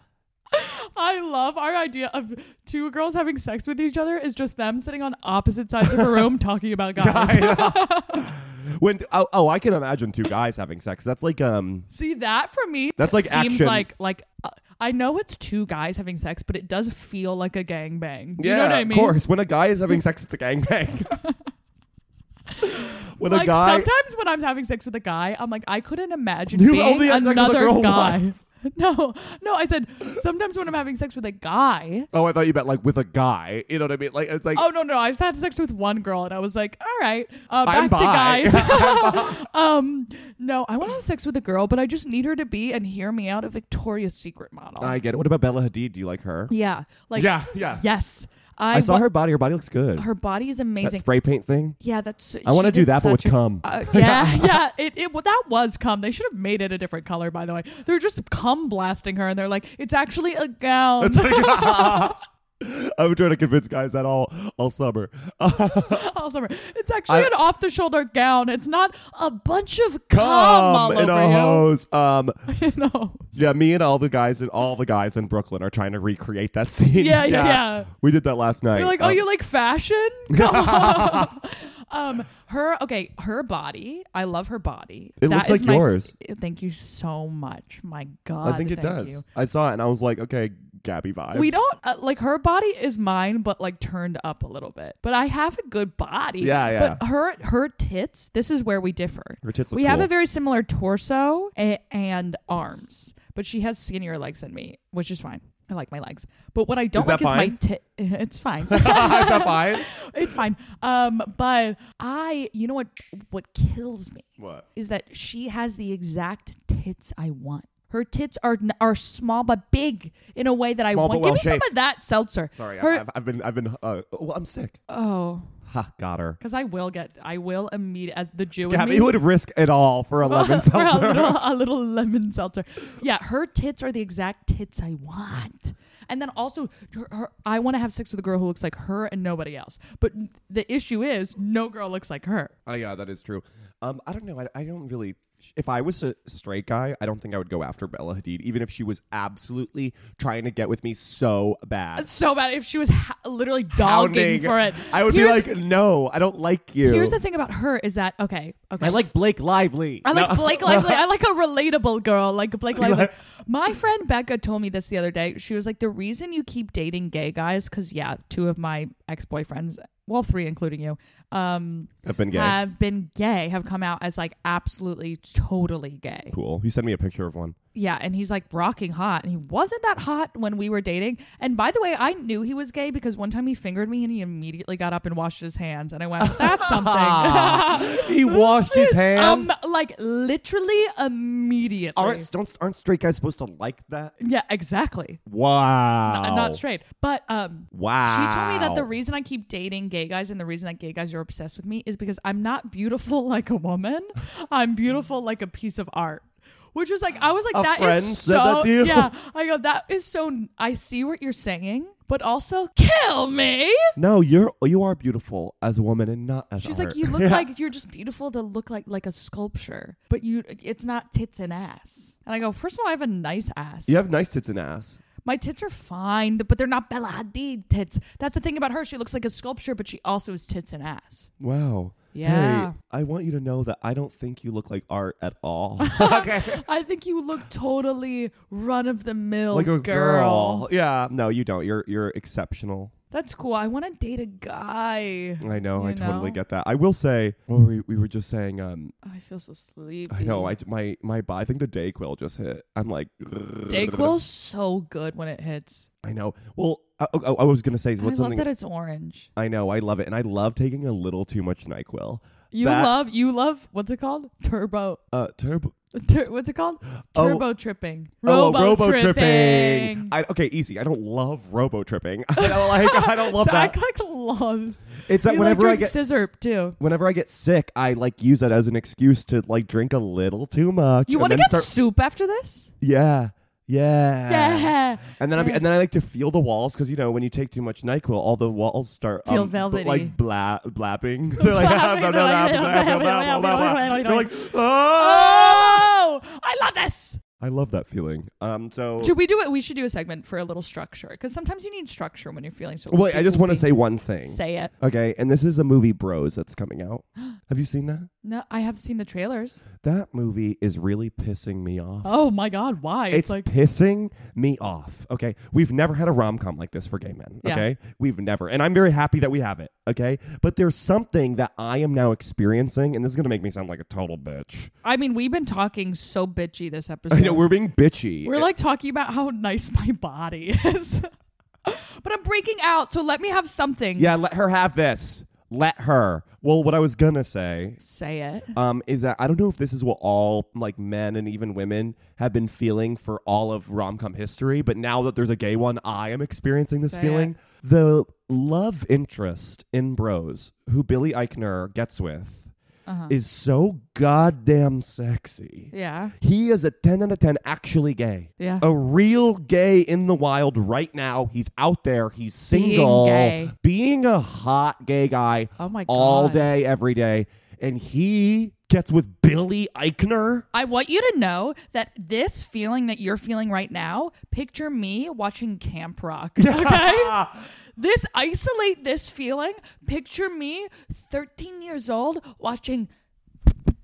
I love our idea of two girls having sex with each other is just them sitting on opposite sides of a room talking about guys. when oh, oh, I can imagine two guys having sex. That's like um, See that for me? That's like seems action. like like uh, I know it's two guys having sex, but it does feel like a gangbang. Do yeah, you know what I of mean? course. When a guy is having sex, it's a gangbang. when Like a guy, sometimes when I'm having sex with a guy, I'm like, I couldn't imagine You being only had sex with a another girl guy. once. No, no, I said sometimes when I'm having sex with a guy. oh, I thought you meant like with a guy. You know what I mean? Like it's like Oh no, no, I've had sex with one girl, and I was like, all right, uh, I'm back to bi. guys. um, no, I want to have sex with a girl, but I just need her to be and hear me out a Victoria's Secret model. I get it. What about Bella Hadid? Do you like her? yeah, like yeah, yeah. yes, I, I, saw wa- her body. Her body looks good. Her body is that amazing. spray paint thing. Yeah, that's. I want to do that, but with cum. cum. Uh, yeah, yeah. It, it well, that was cum. They should have made it a different color, by the way. They're just cum blasting her, and they're like, "It's actually a gown." I'm trying to convince guys that all all summer. All summer. It's actually I- an off-the-shoulder gown. It's not a bunch of cum, all Cum Um, in over a hose. Um, you. no. yeah, me and all the guys and all the guys in Brooklyn are trying to recreate that scene. Yeah, yeah, yeah. We did that last night. You're like, oh, Um, you like fashion? Come on. um, her okay, her body. I love her body. It looks like is my- eh, yours. thank you so much. My God, I think it thank does. you. I saw it and I was like, okay, Gabby vibes. we don't uh, like her body is mine but like turned up a little bit but i have a good body Yeah, yeah. but her her tits this is where we differ Her tits look we have cool. a very similar torso a- and arms but she has skinnier legs than me which is fine i like my legs but what i don't Is like that is my fine? tit it's fine Is that fine? it's fine um but i you know what what kills me What? is that she has the exact tits I want. Her tits are n- are small but big in a way that Small I want. but Give me well-shaped. some of that seltzer. Sorry, Her- I, I've, I've been, I've been. Uh, well, I'm sick. oh, Ha, got her. because I will get. I will immediate as the Jew. in Gabby me- would risk it all for a lemon for a seltzer. little, a little lemon seltzer. Yeah, her tits are the exact tits I want. And then also, her, her, I want to have sex with a girl who looks like her and nobody else. But the issue is, no girl looks like her. Oh yeah, that is true. Um, I don't know. I, I don't really. If I was a straight guy, I don't think I would go after Bella Hadid, even if she was absolutely trying to get with me so bad. So bad if she was ha- literally dogging Pounding. for it. I would Here's- be like, no, I don't like you. Here's the thing about her is that okay, okay. I like Blake Lively. I like No. Blake Lively. I like a relatable girl, like Blake Lively. My friend Becca told me this the other day. She was like, "The reason you keep dating gay guys, because yeah, two of my ex boyfriends, well, three including you, um, I've been gay. have been gay, have come out as like absolutely, totally gay." cool. You sent me a picture of one. Yeah, and he's like rocking hot, and he wasn't that hot when we were dating. And by the way, I knew he was gay because one time he fingered me, and he immediately got up and washed his hands, and I went, "That's something." Um, He washed his hands. Um, like literally immediately. aren't don't aren't straight guys supposed to like that? yeah, exactly. Wow. I'm not straight, but um. Wow. She told me that the reason I keep dating gay guys and the reason that gay guys are obsessed with me is because I'm not beautiful like a woman. I'm beautiful like a piece of art. Which is like I was like A that is friend so said that to you? yeah. I go that is so I see what you're saying, but also kill me. No, you're you are beautiful as a woman and not as She's art. like you look like you're just beautiful to look like like a sculpture, but you it's not tits and ass. And I go first of all I have a nice ass. You have nice tits and ass. My tits are fine, but they're not Bella Hadid tits. That's the thing about her. She looks like a sculpture, but she also is tits and ass. Wow. Yeah. Hey, I want you to know that I don't think you look like art at all. I think you look totally run of the mill like a girl. girl. Yeah. No, you don't. You're you're exceptional. That's cool. I want to date a guy. I know. I You totally know? get that. I will say. Well, we, we were just saying. Um. Oh, I feel so sleepy. I know. I my my. bo- I think the Dayquil just hit. I'm like. Dayquil's so good when it hits. I know. Well, I, oh, I was gonna say I what's love something that it's orange. I know I love it, and I love taking a little too much Nyquil. You That- love you love what's it called? Turbo. Uh, turbo. Tur- what's it called? Oh. Turbo tripping. Oh, Robo, robo-tripping. I, okay, easy. I don't love robo tripping. I don't like. I don't love Zach that. like loves. It's that he whenever I like get scissor too. whenever I get sick, I like use that as an excuse to like drink a little too much. You and want to then get start- Ah. soup after this? Yeah. Yeah. Yeah. And then I and then I like to feel the walls because you know when you take too much Nyquil, all the walls start Feel um, b- velvety. like bla- blapping. They're like, Blapping, "Ah, blah, they're blah, like, blah, blah, blah, blah, blah, blah." You're like, "Ah!" Oh, I love this. I love that feeling. Um, so Should we do it? We should do a segment for a little structure because sometimes you need structure when you're feeling so. wait, I just want to loopy. say one thing. Say it. Okay, and this is a movie, Bros, that's coming out. Have you seen that? No, I have seen the trailers. That movie is really pissing me off. Oh my god, why? It's pissing me off. Okay. We've never had a rom com like this for gay men. Yeah. Okay. We've never. And I'm very happy that we have it. Okay. But there's something that I am now experiencing, and this is going to make me sound like a total bitch. I mean, we've been talking so bitchy this episode. I know we're being bitchy. We're like talking about how nice my body is. but I'm breaking out, so let me have something. yeah, let her have this. Let her. Well, what I was going to say Say it. um, is that I don't know if this is what all like men and even women have been feeling for all of rom com history, but now that there's a gay one, I am experiencing this Say feeling. The love interest in Bros, who Billy Eichner gets with, is so goddamn sexy. Yeah. He is a 10 out of 10 actually gay. Yeah. A real gay in the wild right now. He's out there. He's Being single. gay. Being a hot gay guy Oh my all God. day, every day. And he gets with Billy Eichner. I want you to know that this feeling that you're feeling right now, picture me watching Camp Rock. Okay? this isolate this feeling. Picture me 13 years old watching